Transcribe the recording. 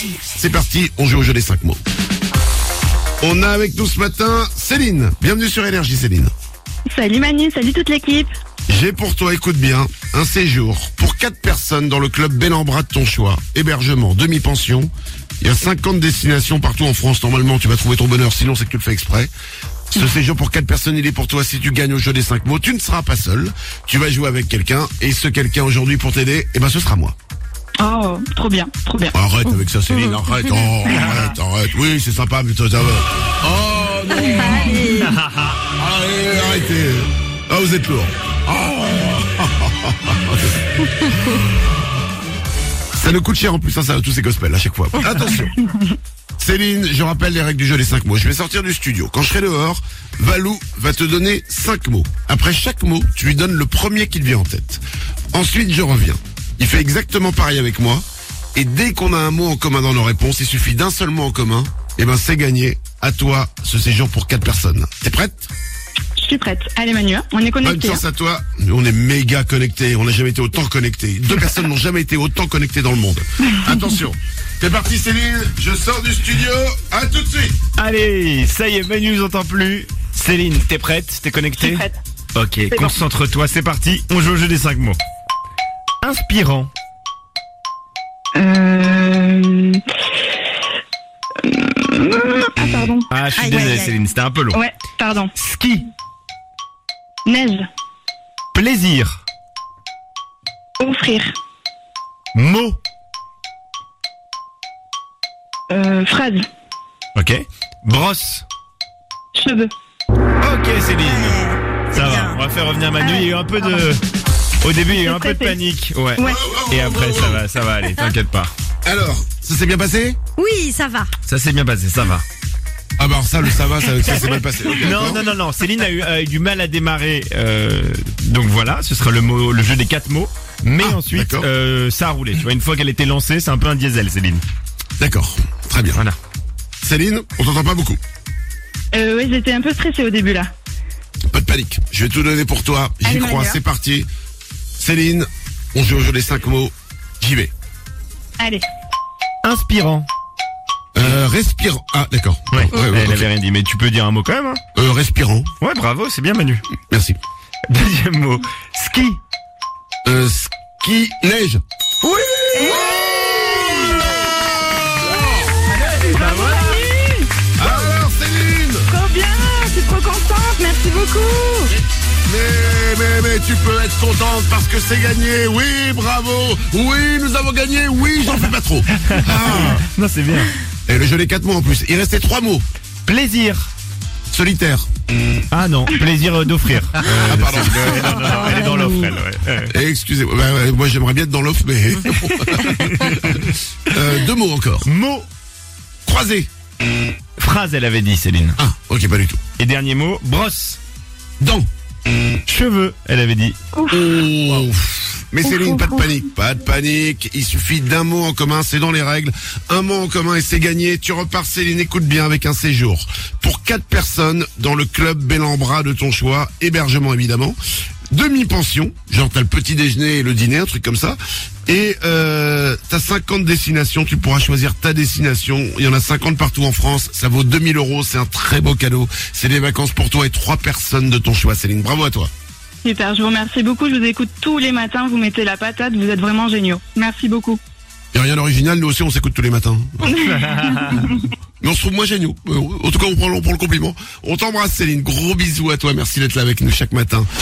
C'est parti, on joue au jeu des 5 mots. On a avec nous ce matin Céline. Bienvenue sur Énergie Céline. Salut Manu, salut toute l'équipe. J'ai pour toi, écoute bien, un séjour pour 4 personnes dans le club Bellambra de ton choix. Hébergement, demi-pension. Il y a 50 destinations partout en France. Normalement, tu vas trouver ton bonheur, sinon c'est que tu le fais exprès. Ce séjour pour 4 personnes, il est pour toi si tu gagnes au jeu des 5 mots. Tu ne seras pas seul. Tu vas jouer avec quelqu'un. Et ce quelqu'un aujourd'hui pour t'aider, eh ben ce sera moi. Oh, trop bien, trop bien. Arrête avec ça, Céline, arrête, oh, arrête, arrête. Oui, c'est sympa, mais ça ça va. Oh non Allez, arrêtez Ah, vous êtes lourd. Oh. ça nous coûte cher en plus, hein, ça, tous ces gospels à chaque fois. Attention Céline, je rappelle les règles du jeu, les 5 mots. Je vais sortir du studio. Quand je serai dehors, Valou va te donner 5 mots. Après chaque mot, tu lui donnes le premier qui te vient en tête. Ensuite, je reviens. Il fait exactement pareil avec moi. Et dès qu'on a un mot en commun dans nos réponses, il suffit d'un seul mot en commun. Et ben, c'est gagné. À toi, ce séjour pour 4 personnes. T'es prête Je suis prête. Allez Manu, hein, on est Bonne connectés. chance à toi. On est méga connectés. On n'a jamais été autant connectés. Deux personnes n'ont jamais été autant connectées dans le monde. Attention. C'est parti Céline. Je sors du studio. À tout de suite. Allez, ça y est, Manu nous entend plus. Céline, t'es prête T'es Je suis connectée prête. Ok, parti. concentre-toi, c'est parti. On joue au jeu des 5 mots. Inspirant, Euh... euh, Ah pardon. Ah, je suis Aïe, désolé, aïe, aïe. Céline, c'était un peu long. Ouais, pardon. Ski, Neige, plaisir, offrir, mot. euh, phrase, Ok. Brosse. cheveux. Ok, Céline. Ouais, c'est Ça va, bien. on va faire revenir Manu. Ah ouais. Ah, Il y a eu un peu de. Au début, il y a eu un peu de stressée. panique. Ouais. Ouais. Et après, ça va, ça va aller, t'inquiète pas. Alors, ça s'est bien passé Oui, ça va. Ça s'est bien passé, ça va. Ah bah alors ça, le ça va, ça, ça s'est mal passé. Ok, Non, d'accord. non, non, non. Céline a eu, a eu du mal à démarrer. euh, donc voilà, ce sera le, mot, le jeu des quatre mots. Mais Ah, ensuite, d'accord. euh, ça a roulé. Tu vois, une fois qu'elle était lancée, c'est un peu un diesel, Céline. D'accord. Très bien. Voilà. Céline, on t'entend pas beaucoup. Euh, ouais, j'étais un peu stressée au début là. Pas de panique. Je vais tout donner pour toi. J'y Allez, crois. Manu, hein. C'est parti. Céline, on joue au jeu des cinq mots. J'y vais. Allez. Inspirant. Euh, respirant. Ah, d'accord. Ouais, ouais, elle ok. avait rien dit, mais tu peux dire un mot quand même. Hein Euh, respirant. ouais, bravo, c'est bien Manu. Merci. Deuxième mot, ski. Euh, ski, neige. Eh ben Alors, Céline! Ah, Trop bien, je suis trop contente, merci beaucoup. Mais, mais, mais, tu peux être contente parce que c'est gagné. Oui, bravo. Oui, nous avons gagné. Oui, j'en fais pas trop. Ah. Non, c'est bien. Et le jeu des quatre mots en plus. Il restait trois mots. Plaisir. Solitaire. Ah non, plaisir euh, d'offrir. ah, pardon. Non, non, elle est dans l'offre, elle, ouais. Euh, Eh, Excusez-moi. Bah, ouais, moi, j'aimerais bien être dans l'offre, mais. Euh, deux mots encore. Mot, Croisé. phrase, elle avait dit, Céline. Ah, ok, pas du tout. Et dernier mot, brosse. Dents. Cheveux, elle avait dit. Oh. Mais Céline, pas de panique, pas de panique. Il suffit d'un mot en commun, c'est dans les règles. Un mot en commun et c'est gagné. Tu repars, Céline, écoute bien avec un séjour pour quatre personnes dans le club Bellambra de ton choix, hébergement évidemment, demi-pension, genre t'as le petit déjeuner et le dîner, un truc comme ça. Et euh, t'as 50 destinations, tu pourras choisir ta destination. Il y en a 50 partout en France. Ça vaut 2000 euros, c'est un très beau cadeau. C'est des vacances pour toi et trois personnes de ton choix, Céline. Bravo à toi. Super, je vous remercie beaucoup, je vous écoute tous les matins, vous mettez la patate, vous êtes vraiment géniaux. Merci beaucoup. Y a rien d'original, nous aussi on s'écoute tous les matins. Mais on se trouve moins géniaux. Euh, En tout cas, on prend, on prend le compliment. On t'embrasse Céline, gros bisous à toi, merci d'être là avec nous chaque matin.